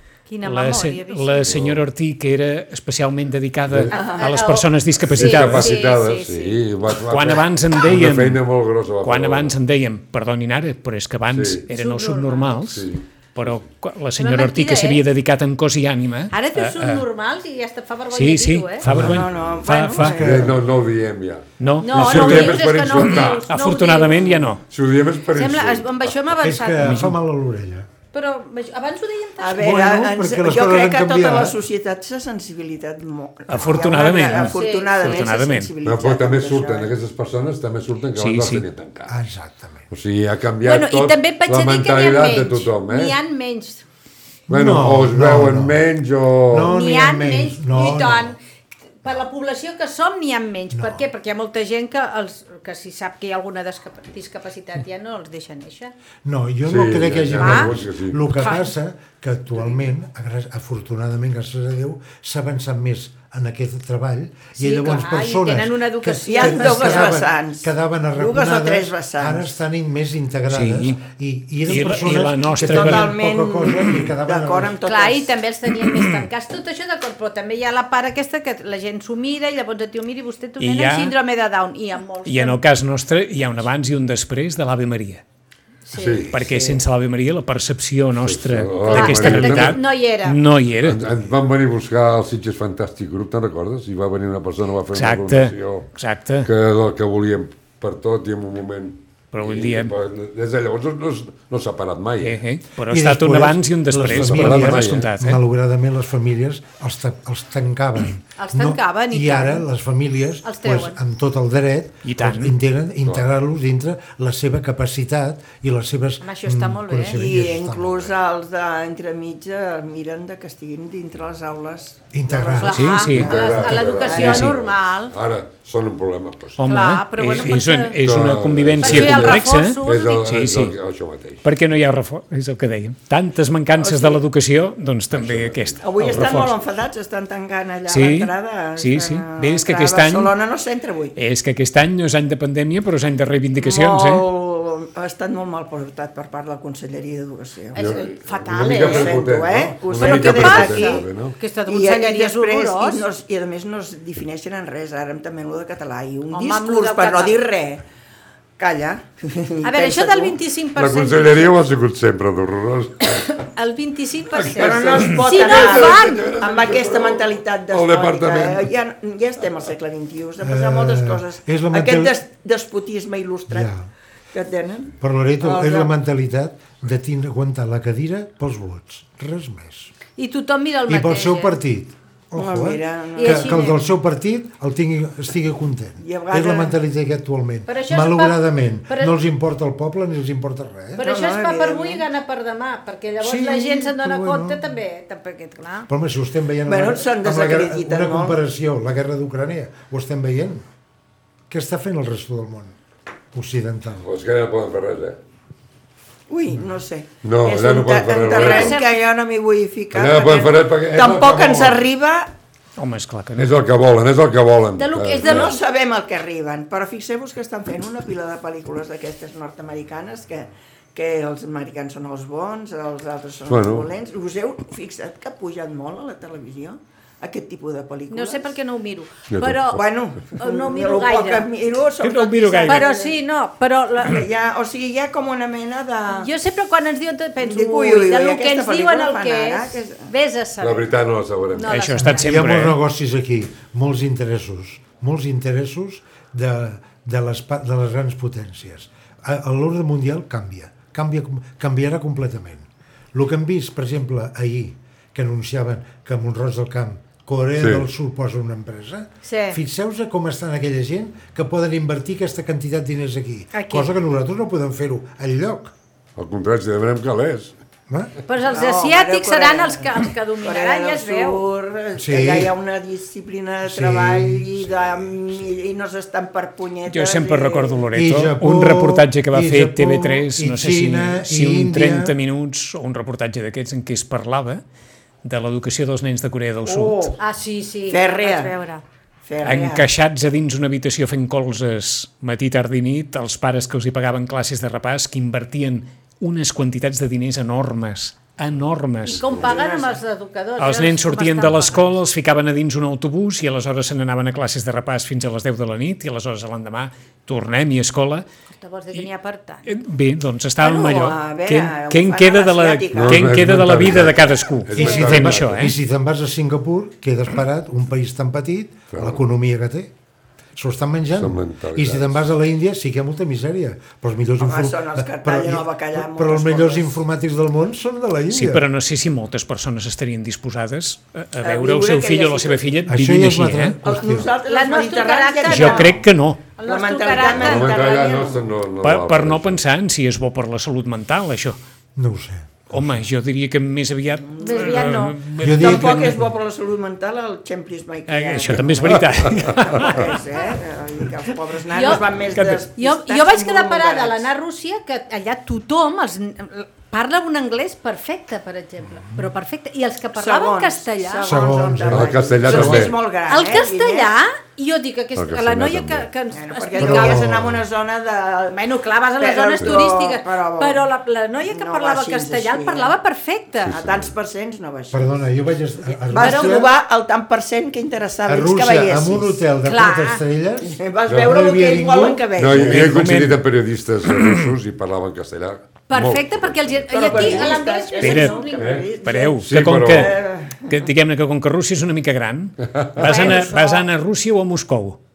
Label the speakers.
Speaker 1: Quina
Speaker 2: la, se-
Speaker 1: memòria, Vicent.
Speaker 2: la senyora Ortí, que era especialment dedicada a les
Speaker 1: Ah,
Speaker 2: persones discapacitades.
Speaker 1: Sí,
Speaker 3: Capacitada, sí.
Speaker 1: sí,
Speaker 3: sí.
Speaker 1: sí.
Speaker 3: sí. Va, va
Speaker 2: Quan
Speaker 3: fer
Speaker 2: abans en
Speaker 3: Una
Speaker 2: deien-
Speaker 3: feina molt grossa. Va
Speaker 2: Quan
Speaker 3: fer,
Speaker 2: abans en dèiem, perdonin ara, però és que abans
Speaker 3: Sí.
Speaker 2: eren els subnormals,
Speaker 3: Sí.
Speaker 2: però qua- la senyora Ortí,
Speaker 1: mentida,
Speaker 2: que s'havia
Speaker 1: eh?
Speaker 2: dedicat en cos i ànima...
Speaker 1: Ara
Speaker 2: eh,
Speaker 1: dius
Speaker 2: eh,
Speaker 1: són normals i ja està, fa vergonya
Speaker 2: Sí, sí,
Speaker 1: dir-ho, eh?
Speaker 2: fa vergonya.
Speaker 4: No, no,
Speaker 2: fa,
Speaker 4: bueno,
Speaker 2: fa,
Speaker 4: sí.
Speaker 3: Eh, no, no ho diem ja.
Speaker 2: No,
Speaker 1: No,
Speaker 3: Si
Speaker 1: no
Speaker 3: ho
Speaker 1: ho
Speaker 3: diem
Speaker 1: dius,
Speaker 3: és per
Speaker 1: és que no ho
Speaker 3: insultar.
Speaker 1: dius. no ho
Speaker 2: afortunadament
Speaker 1: dius.
Speaker 2: ja no.
Speaker 3: Si ho diem és per
Speaker 1: Sembla, es-
Speaker 3: insult.
Speaker 1: amb això hem
Speaker 5: És
Speaker 1: avançat.
Speaker 5: que fa mal a l'orella.
Speaker 1: Però això- abans ho deien
Speaker 4: A
Speaker 1: tant.
Speaker 4: veure,
Speaker 5: Bueno,
Speaker 4: ens,
Speaker 5: perquè les
Speaker 4: jo
Speaker 5: coses han
Speaker 4: crec que tota
Speaker 5: canviat.
Speaker 4: la societat s'ha sensibilitat molt.
Speaker 2: Afortunadament.
Speaker 4: Hi ha una- Afortunadament s'ha
Speaker 2: Afortunadament.
Speaker 3: No,
Speaker 4: sensibilitzat.
Speaker 3: però també
Speaker 4: amb això,
Speaker 3: surten,
Speaker 4: eh?
Speaker 3: aquestes persones també surten que
Speaker 2: Sí,
Speaker 3: abans les
Speaker 2: sí.
Speaker 3: tenien tancades.
Speaker 5: Ah, Exactament.
Speaker 3: O sigui, ha canviat
Speaker 1: Bueno, i
Speaker 3: tot
Speaker 1: també et vaig
Speaker 3: la
Speaker 1: a dir que n'hi ha
Speaker 3: mentalitat
Speaker 1: menys.
Speaker 3: de tothom, eh?
Speaker 1: N'hi ha menys.
Speaker 3: Bueno,
Speaker 5: No,
Speaker 3: o es
Speaker 5: no,
Speaker 3: veuen
Speaker 5: no.
Speaker 3: menys o...
Speaker 5: No,
Speaker 1: N'hi
Speaker 5: n'hi
Speaker 1: ha
Speaker 5: ha menys.
Speaker 1: menys,
Speaker 5: No,
Speaker 1: i tant.
Speaker 5: no.
Speaker 1: Per la població que som n'hi ha menys. Per què? Perquè hi ha molta gent que, els, que si sap que hi ha alguna discap- discapacitat ja no els deixa néixer.
Speaker 5: No, jo
Speaker 3: Sí,
Speaker 5: no crec que hi
Speaker 3: hi
Speaker 5: hagi
Speaker 3: ha
Speaker 5: mal.
Speaker 3: alguns que sí.
Speaker 5: El que passa que actualment, gra- afortunadament, gràcies a Déu, s'ha avançat més en aquest treball
Speaker 1: Sí,
Speaker 5: i llavors
Speaker 1: clar, i
Speaker 5: persones...
Speaker 1: tenen una educació. Hi ha
Speaker 5: antes
Speaker 4: dues
Speaker 5: quedaven-
Speaker 4: vessants.
Speaker 5: Quedaven
Speaker 4: Dues o
Speaker 5: arraconades,
Speaker 4: tres vessants.
Speaker 5: ara estan in- més integrades
Speaker 2: Sí.
Speaker 5: i, i eren
Speaker 2: I la- i
Speaker 5: persones
Speaker 2: la nostra-
Speaker 5: que tenien
Speaker 4: Totalment
Speaker 5: poca cosa i quedaven...
Speaker 4: d'acord amb totes.
Speaker 1: Clar, i també els tenien més tancats. Tot això d'acord, però també hi ha la part aquesta que la gent s'ho mira i llavors et diu, miri, vostè té un
Speaker 2: I
Speaker 1: nen
Speaker 2: hi ha-
Speaker 1: amb síndrome de Down. I hi ha molts.
Speaker 2: I en el cas nostre hi ha un abans i un després de l'Ave Maria,
Speaker 3: Sí.
Speaker 2: perquè sense l'Ave Maria la percepció nostra
Speaker 3: Sí, sí.
Speaker 2: d'aquesta
Speaker 3: Clar,
Speaker 2: realitat
Speaker 1: no hi era.
Speaker 2: No hi era.
Speaker 3: Ens, ens van venir a buscar el Sitges Fantàstic Grup, te'n recordes? I va venir una persona, va fer una
Speaker 2: Exacte,
Speaker 3: formació
Speaker 2: exacte.
Speaker 3: que era el que volíem per tot i en un moment...
Speaker 2: Però avui
Speaker 3: I-
Speaker 2: dia-
Speaker 3: però Des de llavors no, no, s- no s'ha parat mai.
Speaker 2: Eh, eh.
Speaker 3: Eh?
Speaker 2: Però ha
Speaker 5: I
Speaker 2: estat un
Speaker 5: després,
Speaker 2: abans i un
Speaker 5: les
Speaker 2: després,
Speaker 3: famílies-
Speaker 2: per
Speaker 3: Mai, eh?
Speaker 2: descomptat. Eh?
Speaker 5: Malauradament les famílies els, ta els tancaven.
Speaker 1: Els tancaven,
Speaker 5: no? i,
Speaker 1: i
Speaker 5: ara
Speaker 1: tant.
Speaker 5: les famílies,
Speaker 1: Els treuen.
Speaker 5: pues, amb tot el dret,
Speaker 2: I tant.
Speaker 5: doncs, intenten integrar-los dintre la seva capacitat i les seves...
Speaker 1: Home, això està
Speaker 5: mm,
Speaker 1: molt bé. eh?
Speaker 5: coneixements.
Speaker 4: I
Speaker 5: I això està
Speaker 4: inclús
Speaker 5: molt
Speaker 4: els d'entre mitja miren de que estiguin dintre les aules.
Speaker 5: bé. Integrar.
Speaker 1: Clar,
Speaker 2: Sí, sí.
Speaker 1: a la- a l'educació
Speaker 2: Sí, sí.
Speaker 1: normal.
Speaker 3: eh? Ara són un problema. Però...
Speaker 2: Home, eh,
Speaker 1: Clar, però bueno,
Speaker 2: és,
Speaker 1: pot
Speaker 2: és, un,
Speaker 1: ser-
Speaker 2: és una
Speaker 3: Clar,
Speaker 2: convivència
Speaker 1: Per això hi ha el
Speaker 2: complexa,
Speaker 1: reforço.
Speaker 3: És, el,
Speaker 2: Oh. Sí,
Speaker 3: és
Speaker 2: sí.
Speaker 3: El, això mateix.
Speaker 2: perquè no hi ha reforç, és el que dèiem. Tantes mancances de l'educació, doncs també aquesta.
Speaker 4: Avui
Speaker 2: el
Speaker 4: estan
Speaker 2: reforç.
Speaker 4: molt enfadats, estan tancant allà
Speaker 2: Sí,
Speaker 4: l'entrada.
Speaker 2: sí,
Speaker 4: estan
Speaker 2: sí.
Speaker 4: a
Speaker 2: Bé, és que
Speaker 4: l'entrada
Speaker 2: aquest
Speaker 4: a
Speaker 2: any- Eh,
Speaker 4: Barcelona no s'entra avui.
Speaker 2: És que aquest any no és any de pandèmia, però és any de reivindicacions, eh?
Speaker 4: molt, Ha estat molt mal portat per part de la Conselleria d'Educació.
Speaker 1: És
Speaker 3: Una
Speaker 1: fatal,
Speaker 3: mica
Speaker 1: eh?
Speaker 3: prepotent,
Speaker 4: Sento, eh?
Speaker 3: no?
Speaker 4: Us
Speaker 3: Una
Speaker 4: sento
Speaker 3: mica
Speaker 4: que
Speaker 3: prepotent,
Speaker 4: passi.
Speaker 3: també, No?
Speaker 1: Aquesta
Speaker 4: I, i,
Speaker 1: donzelleria és
Speaker 4: després, i, no,
Speaker 1: horrorós.
Speaker 4: es- i a més no es defineixen en res, ara amb també en lo de català, i un
Speaker 1: Home, amb lo
Speaker 4: discurs
Speaker 1: del
Speaker 4: per no
Speaker 1: català.
Speaker 4: dir res. Calla.
Speaker 1: A veure, això del 25%...
Speaker 3: La conselleria ho ha sigut sempre d'horrorós.
Speaker 1: El 25%.
Speaker 4: Però no es pot
Speaker 1: si no
Speaker 4: anar
Speaker 1: el fan,
Speaker 4: amb aquesta mentalitat
Speaker 3: El
Speaker 4: despòtica.
Speaker 3: departament.
Speaker 4: eh? Ja, ja estem al segle XXI, s'ha passat moltes
Speaker 5: Eh,
Speaker 4: coses.
Speaker 5: és la mental-
Speaker 4: Aquest des, despotisme il·lustrat
Speaker 5: Ja.
Speaker 4: que tenen.
Speaker 5: Però, Loreto,
Speaker 4: Els
Speaker 5: és
Speaker 4: de-
Speaker 5: la mentalitat de tindre aguantar la cadira pels vots, res més.
Speaker 1: i tothom mira el
Speaker 5: I
Speaker 1: mateix.
Speaker 5: pel seu
Speaker 1: eh?
Speaker 5: partit. Ojo,
Speaker 4: No, mira,
Speaker 5: eh?
Speaker 4: no.
Speaker 1: I
Speaker 5: que,
Speaker 1: així
Speaker 5: que el
Speaker 1: anem.
Speaker 5: del seu partit el tingui, estigui content.
Speaker 4: I a
Speaker 5: És la
Speaker 4: vegades-
Speaker 5: mentalitat que actualment.
Speaker 1: Però això és
Speaker 5: Malauradament,
Speaker 1: pa- però-
Speaker 5: no els importa el poble ni els importa res. eh?
Speaker 1: Però
Speaker 4: No,
Speaker 1: això
Speaker 4: no,
Speaker 1: es fa per avui i
Speaker 4: evidentment.
Speaker 1: gana per demà, perquè llavors
Speaker 5: Sí,
Speaker 1: la gent se'n dona
Speaker 5: però bueno.
Speaker 1: compte també, també que, clar.
Speaker 5: Però home, si ho estem veient amb
Speaker 4: Bueno,
Speaker 5: la-
Speaker 4: s'han
Speaker 5: amb la guerra-
Speaker 4: desacreditat
Speaker 5: una
Speaker 4: molt.
Speaker 5: comparació, la guerra d'Ucrània, ho estem veient. Què està fent el resto del món occidental?
Speaker 3: Però és que ara no poden fer res, eh?
Speaker 4: Ui, no sé.
Speaker 3: No,
Speaker 4: és
Speaker 3: allà
Speaker 4: un
Speaker 3: no poden
Speaker 4: te-
Speaker 3: fer
Speaker 4: un
Speaker 3: res.
Speaker 4: terreny que jo no m'hi vull ficar.
Speaker 3: Allà no poden
Speaker 4: perquè
Speaker 3: fer res perquè és la
Speaker 4: Tampoc
Speaker 3: famosa.
Speaker 4: ens arriba
Speaker 2: Home, esclar que no.
Speaker 3: És el que volen, és el que volen.
Speaker 1: De lo que és de
Speaker 3: Eh,
Speaker 1: lo-
Speaker 4: No sabem el que arriben, però fixeu-vos que estan fent una pila de pel·lícules d'aquestes nord-americanes que, que els americans són els bons, els altres són
Speaker 3: Bueno.
Speaker 4: els dolents. Us heu fixat que ha pujat molt a la televisió aquest tipus de pel·lícules?
Speaker 1: No sé per què no ho miro,
Speaker 3: Jo
Speaker 1: però...
Speaker 4: Bueno,
Speaker 1: No ho miro
Speaker 4: el poc
Speaker 1: gaire.
Speaker 4: que Miro, són
Speaker 2: No ho miro gaire.
Speaker 1: Però sí, no, però... La,
Speaker 4: Que Hi ha, o sigui, hi ha com una mena de...
Speaker 1: jo sempre quan ens diuen tot penso,
Speaker 4: Dic, ui,
Speaker 1: ui,
Speaker 4: ui,
Speaker 1: de lo
Speaker 4: aquesta
Speaker 1: que ens
Speaker 4: pel·lícula
Speaker 1: diuen el
Speaker 4: fan
Speaker 1: que
Speaker 4: ara, que
Speaker 1: és,
Speaker 4: és-
Speaker 1: vés a
Speaker 3: La
Speaker 1: saber.
Speaker 3: veritat no la sabrem.
Speaker 1: No.
Speaker 2: Això ha estat
Speaker 5: Hi ha
Speaker 2: sempre,
Speaker 5: molts
Speaker 2: eh?
Speaker 5: negocis aquí, molts interessos, molts interessos de, de, les, pa- de les grans potències. A- a L'ordre mundial canvia, canvia, com- canviarà completament. El que hem vist, per exemple, ahir, que anunciaven que a Montroig del Camp Corea
Speaker 3: Sí.
Speaker 5: sí. del Sud posa una empresa,
Speaker 1: Sí.
Speaker 5: fixeu-vos com estan aquella gent que poden invertir aquesta quantitat de diners aquí,
Speaker 1: Aquí.
Speaker 5: cosa que nosaltres no podem fer-ho enlloc.
Speaker 3: Al contrari, si demanem calés.
Speaker 5: Eh?
Speaker 1: Però els
Speaker 4: No,
Speaker 1: asiàtics
Speaker 4: Corea-
Speaker 1: seran els que, els que dominaran, ja es veu.
Speaker 4: Sur,
Speaker 5: Sí.
Speaker 4: sí. allà hi ha una disciplina de
Speaker 5: Sí,
Speaker 4: treball i, de, i, i no s'estan per punyetes.
Speaker 2: eh? Jo sempre
Speaker 4: i...
Speaker 2: recordo
Speaker 5: I
Speaker 2: Loreto,
Speaker 5: Japó,
Speaker 2: un reportatge que va
Speaker 5: i
Speaker 2: fer
Speaker 5: Japó,
Speaker 2: TV3,
Speaker 5: i
Speaker 2: no sé
Speaker 5: Xina,
Speaker 2: si, si
Speaker 5: i
Speaker 2: un
Speaker 5: Índia.
Speaker 2: 30 minuts o un reportatge d'aquests en què es parlava de l'educació dels nens de Corea del Sud,
Speaker 4: Oh,
Speaker 1: Ah, sí, sí,
Speaker 4: Fèrrea.
Speaker 1: vaig veure.
Speaker 4: fèrrea.
Speaker 2: encaixats a dins una habitació fent colzes matí, tard i nit, els pares que els hi pagaven classes de repàs, que invertien unes quantitats de diners enormes,
Speaker 1: I
Speaker 2: enormes.
Speaker 1: com paguen amb els educadors.
Speaker 2: Els
Speaker 1: eh,
Speaker 2: nens
Speaker 1: com
Speaker 2: sortien de
Speaker 1: estan
Speaker 2: l'escola, els ficaven a dins un autobús i aleshores se n'anaven a classes de repàs fins a les 10 de la nit i aleshores l'endemà tornem i escola.
Speaker 1: pagant. Llavors, de que n'hi ha per tant.
Speaker 2: Eh, Bé, doncs estàvem allò.
Speaker 4: Bueno, a veure,
Speaker 2: Què, en-
Speaker 4: ho
Speaker 2: què en
Speaker 4: fan
Speaker 2: queda
Speaker 4: a
Speaker 2: de la,
Speaker 4: l'asiàtica.
Speaker 2: què en
Speaker 3: No, és
Speaker 2: queda de la
Speaker 3: mentalitat.
Speaker 2: vida de cadascú?
Speaker 3: És
Speaker 2: I si
Speaker 3: mentalitat.
Speaker 2: fem això, eh?
Speaker 5: I si te'n vas a Singapur, quedes parat, un país tan petit,
Speaker 3: Clar.
Speaker 5: l'economia que té. S'ho estan menjant.
Speaker 3: Són mentalitats.
Speaker 5: I si te'n vas a la Índia, sí que hi ha molta misèria. Però els millors,
Speaker 4: Home, són els que
Speaker 5: però,
Speaker 4: tallen el bacallà en
Speaker 5: però
Speaker 4: moltes
Speaker 5: els millors
Speaker 4: coses.
Speaker 5: informàtics del món són de la Índia.
Speaker 2: Sí, però no sé si moltes persones estarien disposades a, a veure el
Speaker 4: viure
Speaker 2: seu fill
Speaker 4: aquella
Speaker 2: o la seva filla
Speaker 5: Això
Speaker 2: vivint
Speaker 5: ja és
Speaker 2: així,
Speaker 5: una
Speaker 2: eh?
Speaker 5: altra-
Speaker 4: Els
Speaker 5: Hòstia.
Speaker 4: nosaltres,
Speaker 1: La
Speaker 4: els
Speaker 1: nostra
Speaker 4: mediterranis,
Speaker 1: caràcter-
Speaker 4: ja
Speaker 2: Jo
Speaker 4: no.
Speaker 2: crec que no.
Speaker 1: El
Speaker 4: La
Speaker 1: nostre
Speaker 4: mentalitat
Speaker 1: caràcter...
Speaker 3: No, encara
Speaker 4: no.
Speaker 3: no, no, no, no
Speaker 2: Per,
Speaker 3: val
Speaker 2: per no
Speaker 3: això.
Speaker 2: pensar en si és bo per la salut mental, això.
Speaker 5: No ho sé.
Speaker 2: Home, jo diria que més aviat...
Speaker 1: Més aviat no.
Speaker 2: eh,
Speaker 5: Jo diria
Speaker 4: Tampoc
Speaker 5: que-
Speaker 4: és bo per la salut mental el Champions Mike.
Speaker 2: eh, Això també és veritat.
Speaker 4: és, eh? Vull dir que els pobres nanos
Speaker 1: Jo-
Speaker 4: van més
Speaker 1: Jo,
Speaker 4: despistats.
Speaker 1: jo vaig quedar
Speaker 4: molt
Speaker 1: parada a
Speaker 4: moderats.
Speaker 1: l'anar a Rússia, que allà tothom els, parla un anglès perfecte, per exemple, però perfecte. I els que parlaven
Speaker 4: Segons,
Speaker 1: castellà...
Speaker 5: Segons,
Speaker 4: on
Speaker 5: el
Speaker 4: treballa.
Speaker 3: castellà
Speaker 4: Això
Speaker 3: també.
Speaker 4: És molt gran,
Speaker 1: El
Speaker 4: eh,
Speaker 1: castellà,
Speaker 4: Guillem?
Speaker 1: jo dic que, aquesta,
Speaker 3: El
Speaker 1: que
Speaker 3: castellà
Speaker 1: la noia que,
Speaker 3: també.
Speaker 1: que ens
Speaker 4: Bueno, perquè
Speaker 1: explicava...
Speaker 4: tu has
Speaker 5: Però-
Speaker 4: d'anar a una zona de...
Speaker 1: Bueno, clar, vas a les
Speaker 4: Però-
Speaker 1: zones
Speaker 4: però-
Speaker 1: turístiques, però,
Speaker 4: però-
Speaker 1: la, la noia que
Speaker 4: No
Speaker 1: parlava
Speaker 4: baixis
Speaker 1: castellà el
Speaker 4: així.
Speaker 1: parlava perfecte.
Speaker 4: A tants percents no baixes.
Speaker 5: Perdona, jo vaig a, a, a
Speaker 4: Vas
Speaker 5: Rússia,
Speaker 4: trobar el tant percent que interessava
Speaker 5: a
Speaker 4: ells que
Speaker 5: Rússia amb un
Speaker 4: veiessis.
Speaker 5: hotel de
Speaker 1: Clar.
Speaker 5: quatre estrelles...
Speaker 4: Vas
Speaker 5: no
Speaker 4: veure
Speaker 5: hi
Speaker 4: el que
Speaker 5: havia
Speaker 4: ells
Speaker 5: ningú.
Speaker 4: volen que
Speaker 3: No,
Speaker 4: vegis.
Speaker 3: hi, hi he coincidit amb periodistes russos i parlaven castellà.
Speaker 1: Perfecte,
Speaker 3: Molt.
Speaker 1: perquè els, i
Speaker 4: Però
Speaker 1: aquí
Speaker 4: quan
Speaker 1: a l'anglès...
Speaker 4: estàs-
Speaker 2: Espera,
Speaker 1: és un-
Speaker 3: eh?
Speaker 2: Pareu,
Speaker 3: Sí,
Speaker 2: que com
Speaker 3: però-
Speaker 2: que, que diguem-ne que com que Rússia és una mica gran, vas
Speaker 1: Bueno,
Speaker 2: anar,
Speaker 1: això-
Speaker 2: vas anar a Rússia o a Moscou?